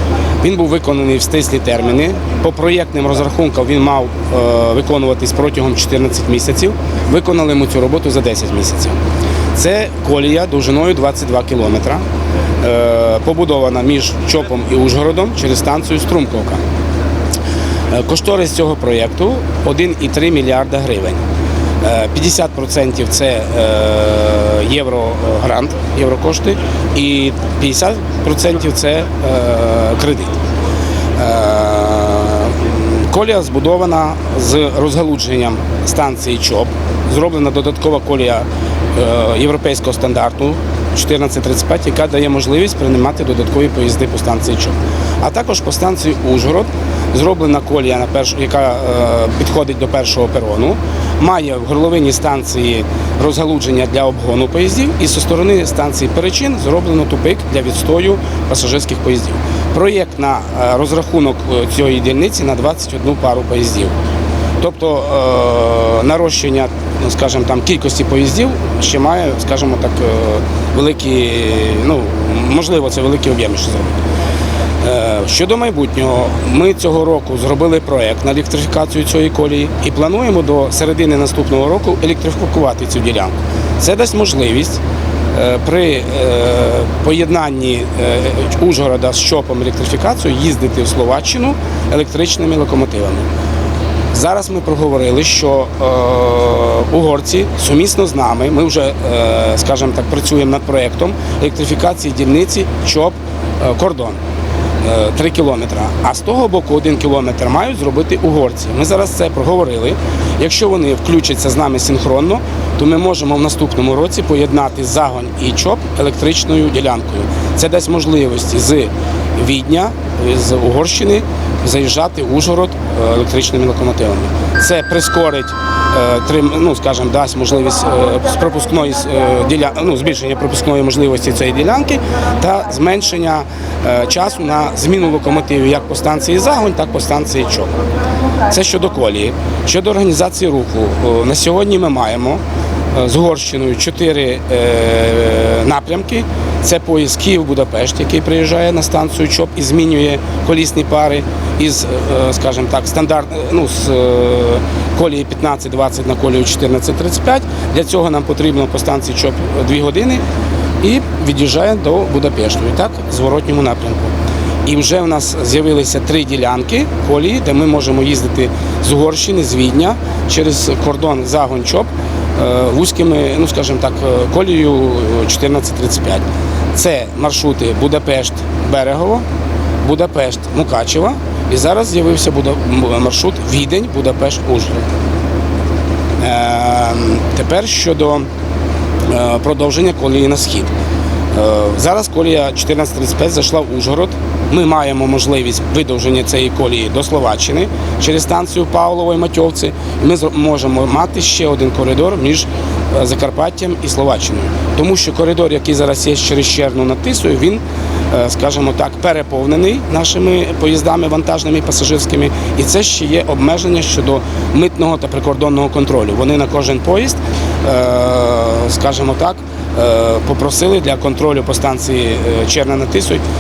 Він був виконаний в стислі терміни. По проєктним розрахункам він мав е, виконуватись протягом 14 місяців. Виконали ми цю роботу за 10 місяців. Це колія довжиною 22 кілометра, е, побудована між Чопом і Ужгородом через станцію Струмковка. Е, Кошторис цього проєкту 1,3 мільярда гривень. Е, 50% це е, єврогрант, єврокошти, і 50% це е, кредит. Е, Колія збудована з розгалудженням станції ЧОП. Зроблена додаткова колія е, європейського стандарту 1435, яка дає можливість приймати додаткові поїзди по станції ЧОП. А також по станції Ужгород зроблена колія, яка е, підходить до першого перону, має в горловині станції розгалудження для обгону поїздів, і зі сторони станції Перечин зроблено тупик для відстою пасажирських поїздів. Проєкт на е, розрахунок е, цієї дільниці на 21 пару поїздів. Тобто нарощення, ну, скажімо, там кількості поїздів ще має, скажімо так, великі, ну можливо, це великі об'єми ще зробити. Е, Щодо майбутнього, ми цього року зробили проект на електрифікацію цієї колії і плануємо до середини наступного року електрифікувати цю ділянку. Це дасть можливість е, при е, поєднанні Ужгорода з ЩОПом електрифікацією їздити в Словаччину електричними локомотивами. Зараз ми проговорили, що угорці сумісно з нами, ми вже, скажімо так, працюємо над проєктом електрифікації дільниці ЧОП кордон. 3 кілометри. А з того боку один кілометр мають зробити угорці. Ми зараз це проговорили. Якщо вони включаться з нами синхронно, то ми можемо в наступному році поєднати загонь і ЧОП електричною ділянкою. Це дасть можливості з Відня, з Угорщини заїжджати в Ужгород е, електричними локомотивами. Це прискорить, е, ну, скажімо, дасть можливість е, пропускної ну, збільшення пропускної можливості цієї ділянки та зменшення часу на зміну локомотивів як по станції Загонь, так і по станції ЧОП. Це щодо колії. Щодо організації руху, на сьогодні ми маємо з Угорщиною чотири е, напрямки. Це поїзд Київ-Будапешт, який приїжджає на станцію ЧОП і змінює колісні пари із, е, скажімо так, стандарт, ну, з е, колії 15-20 на колію 14-35. Для цього нам потрібно по станції ЧОП 2 години і від'їжджає до Будапешту. І так в зворотньому напрямку. І вже в нас з'явилися три ділянки колії, де ми можемо їздити з Угорщини, з Відня через кордон загон ЧОП е, вузькими, ну скажімо так, е, колією 1435. Це маршрути Будапешт Берегово, Будапешт Мукачева. І зараз з'явився маршрут Відень, Будапешт Ужгород. Е, Тепер щодо е, продовження колії на схід. Е, Зараз колія 1435 зайшла в Ужгород. Ми маємо можливість видовження цієї колії до Словаччини через станцію Павлово і Матьовці. Ми можемо мати ще один коридор між е, Закарпаттям і Словаччиною. Тому що коридор, який зараз є через Черну над Тисою, він, е, скажімо так, переповнений нашими поїздами вантажними і пасажирськими. І це ще є обмеження щодо митного та прикордонного контролю. Вони на кожен поїзд, скажімо так, е, попросили для контролю по станції е, Черна над Тисою